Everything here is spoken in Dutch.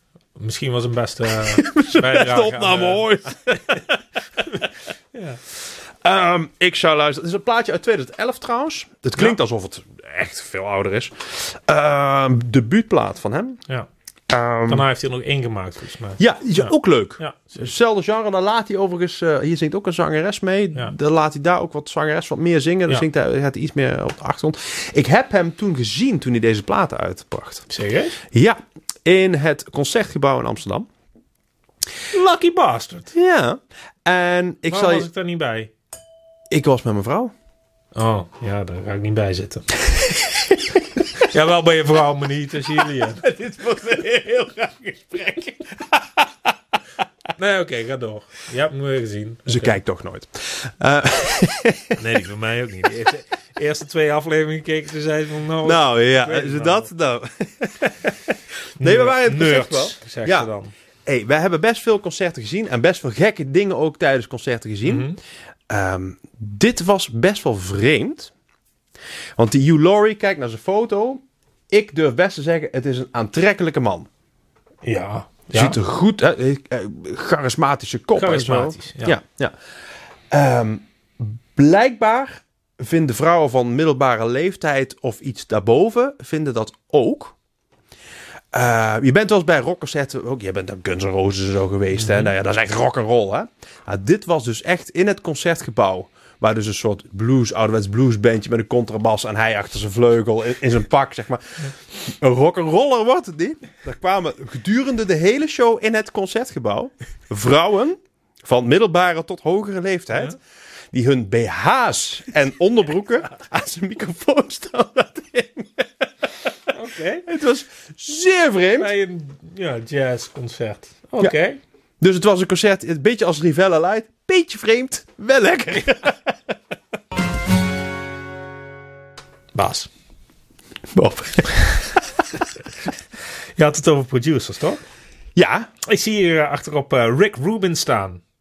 Misschien was een beste, eh, bijdrage nou aan de- ooit. Ehm, ik zou luisteren. Het is een plaatje uit 2011 trouwens. Het klinkt alsof het echt veel ouder is. Ehm debuutplaat van hem. Ja. Ehm, Daarna heeft hij er nog één gemaakt, volgens mij. ja, is ook leuk. Ja, Hetzelfde genre. Dan laat hij overigens... eh, hier zingt ook een zangeres mee. Ja. Dan laat hij daar ook wat zangeres wat meer zingen. Dan Ja. zingt hij, gaat hij iets meer op de achtergrond. Ik heb hem toen gezien toen hij deze platen uitbracht. serieus? Ja, in het Concertgebouw in Amsterdam. Lucky bastard. Ja. En ik Ik zal je... was ik daar niet bij? Ik was met mijn vrouw. Oh, ja, daar ga ik niet bij zitten. ja, wel bij je vrouw, maar niet als jullie. Dit was een heel raar gesprek. Nee, oké, ga door. Je hebt me weer gezien. Ze kijkt toch nooit. Eh, Nee, die van mij ook niet. Die heeft De eerste twee afleveringen gekeken, ze zei ze van... Nou, nou ja, weet is het het dat? Nou. nee, maar wij hebben het nerds, gezegd wel. zegt Ja. ze dan. Hey, wij hebben best veel concerten gezien. En best veel gekke dingen ook tijdens concerten gezien. Mhm. Ehm, dit was best wel vreemd. Want die Hugh Laurie kijkt naar zijn foto. Ik durf best te zeggen, het is een aantrekkelijke man. Ja. Ziet er goed uit. eh, eh, Charismatische kop. en zo. Charismatisch, ja. ja. ja. Ehm, blijkbaar vinden vrouwen van middelbare leeftijd of iets daarboven vinden dat ook. Eh, je bent wel eens bij rockconcerten, ook je bent aan Guns N' Roses en zo geweest. Mhm. Hè? Nou ja, dat is echt rock and roll, hè? Nou, dit was dus echt in het concertgebouw, waar dus een soort blues, ouderwets bluesbandje met een contrabas en hij achter zijn vleugel in, in zijn pak, zeg maar. Een rock and roller wordt het niet. Er kwamen gedurende de hele show in het concertgebouw vrouwen van middelbare tot hogere leeftijd. Die hun BH's en onderbroeken aan zijn microfoon stonden. Oké. Het was zeer vreemd. Bij een ja, jazzconcert. Oké. Dus het was een concert, een beetje als Rivella Light. Beetje vreemd, wel lekker. Baas. Bob. Je had het over producers, toch? Ja. Ik zie hier eh, achterop eh, Rick Rubin staan.